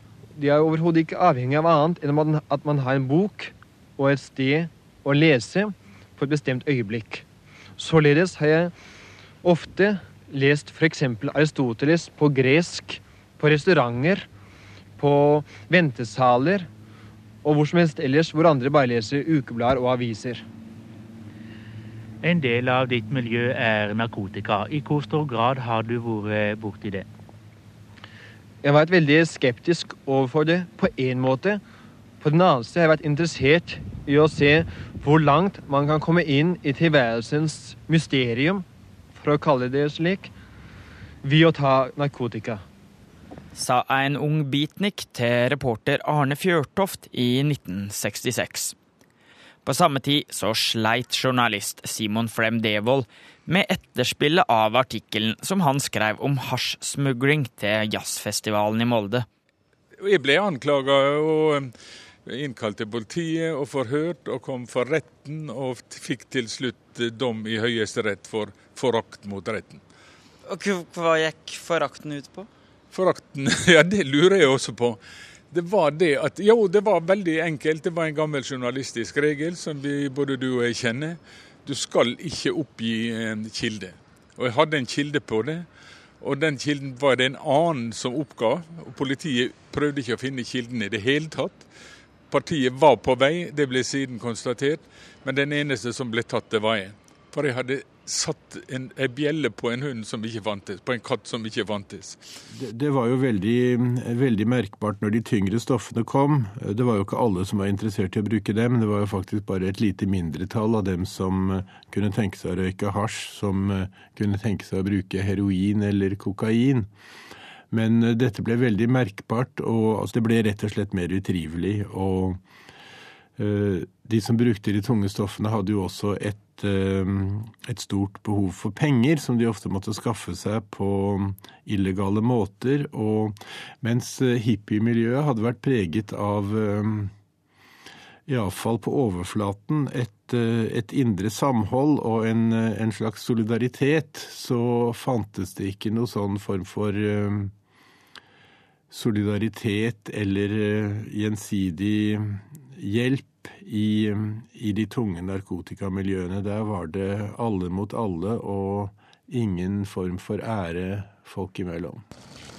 De er overhodet ikke avhengig av annet enn at man har en bok og et sted å lese på et bestemt øyeblikk. Således har jeg ofte lest f.eks. Aristoteles på gresk, på restauranter, på ventesaler og hvor som helst ellers hvor andre bare leser ukeblader og aviser. En del av ditt miljø er narkotika. I hvor stor grad har du vært borti det? Jeg har vært veldig skeptisk overfor det på én måte. På den annen side har jeg vært interessert i å se hvor langt man kan komme inn i tilværelsens mysterium, for å kalle det slik, ved å ta narkotika. Sa en ung beatnik til reporter Arne Fjørtoft i 1966. På samme tid så sleit journalist Simon Frem Devold med etterspillet av artikkelen som han skrev om hasjsmugling til jazzfestivalen i Molde. Jeg ble anklaga og innkalt til politiet og forhørt, og kom for retten og fikk til slutt dom i Høyesterett for forakt mot retten. Og Hva gikk forakten ut på? Forakten, ja det lurer jeg også på. Det var det at Jo, det var veldig enkelt. Det var en gammel journalistisk regel som vi, både du og jeg kjenner. Du skal ikke oppgi en kilde. Og jeg hadde en kilde på det. Og den kilden var det en annen som oppga. og Politiet prøvde ikke å finne kilden i det hele tatt. Partiet var på vei, det ble siden konstatert. Men den eneste som ble tatt, det var jeg. For jeg hadde satt en, en bjelle på en hund som ikke vantes, på en katt som ikke vantes. Det, det, var jo veldig, veldig merkbart når de tyngre stoffene kom. Det var jo ikke alle som var interessert i å bruke dem. Det var jo faktisk bare et lite mindretall av dem som kunne tenke seg å røyke hasj, som kunne tenke seg å bruke heroin eller kokain. Men dette ble veldig merkbart, og altså, det ble rett og slett mer utrivelig. og de som brukte de tunge stoffene, hadde jo også et Eh, et stort behov for penger, som de ofte måtte skaffe seg på illegale måter. Og mens eh, hippiemiljøet hadde vært preget av eh, iallfall på overflaten, et, et, indre samhold og en, en, slags solidaritet, så fantes det ikke noe sånn form for solidaritet eller gjensidig hjelp i, i de tunge narkotikamiljøene. Der var det alle mot alle og ingen form for ære folk imellom.